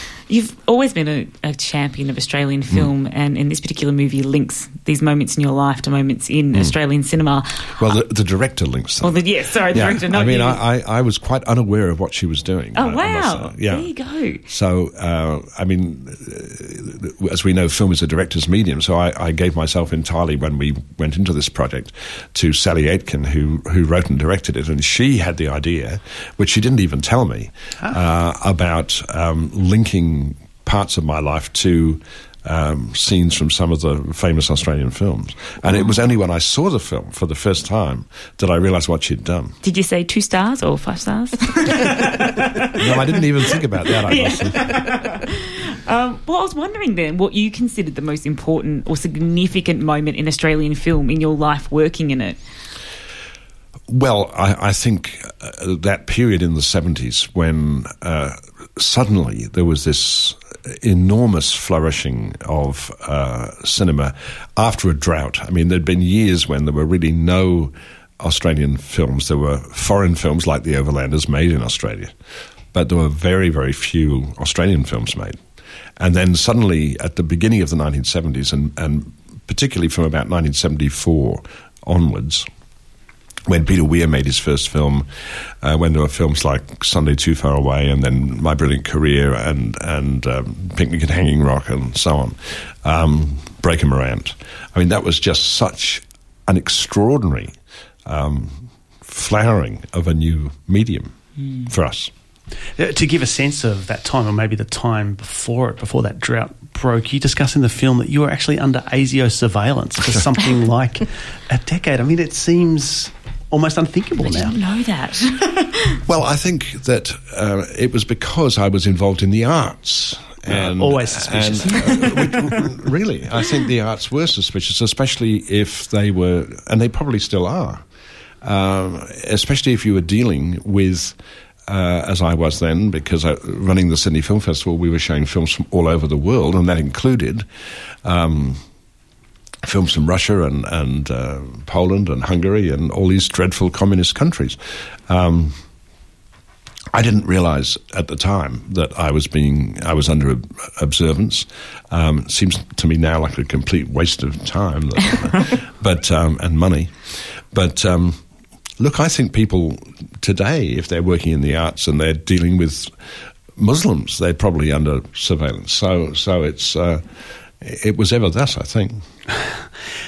You've always been a, a champion of Australian film, and in this particular movie, links these moments in your life to moments in Australian cinema. Well, the, the director links them. Well, the, yeah, sorry, the Yeah, director, not I mean, you. I, I, I was quite unaware of what she was doing. oh I- I wow! say. Yeah. There you go. So, uh, I mean, uh, as we know, film is a director's medium. So I, I gave myself entirely when we went into this project to Sally Aitken, who who wrote and directed it, and she had the idea, which she didn't even tell me, uh, about um, linking parts of my life to. Um, scenes from some of the famous Australian films, and it was only when I saw the film for the first time that I realised what she'd done. Did you say two stars or five stars? No, I didn't even think about that. I say. um, well, I was wondering then what you considered the most important or significant moment in Australian film in your life working in it. Well, I, I think uh, that period in the 70s when uh, suddenly there was this enormous flourishing of uh, cinema after a drought. I mean, there'd been years when there were really no Australian films. There were foreign films like The Overlanders made in Australia, but there were very, very few Australian films made. And then suddenly, at the beginning of the 1970s, and, and particularly from about 1974 onwards, when Peter Weir made his first film, uh, when there were films like Sunday Too Far Away and then My Brilliant Career and and um, Picnic at Hanging Rock and so on, um, Breaker Morant. I mean, that was just such an extraordinary um, flowering of a new medium for us. Uh, To give a sense of that time, or maybe the time before it, before that drought broke, you discuss in the film that you were actually under ASIO surveillance for something like a decade. I mean, it seems almost unthinkable I now. didn't know that. Well, I think that uh, it was because I was involved in the arts. And, always suspicious. and, uh, which- really, I think the arts were suspicious, especially if they were, and they probably still are, um, especially if you were dealing with. Uh, as I was then, because I, running the Sydney Film Festival, we were showing films from all over the world, and that included um, films from Russia and, and uh, Poland and Hungary and all these dreadful communist countries. Um, I didn't realize at the time that I was being I was under observance. Um, seems to me now like a complete waste of time, but um, and money. But um, look, I think people today, if they're working in the arts and they're dealing with Muslims, they're probably under surveillance. So so it's uh, it was ever thus, I think.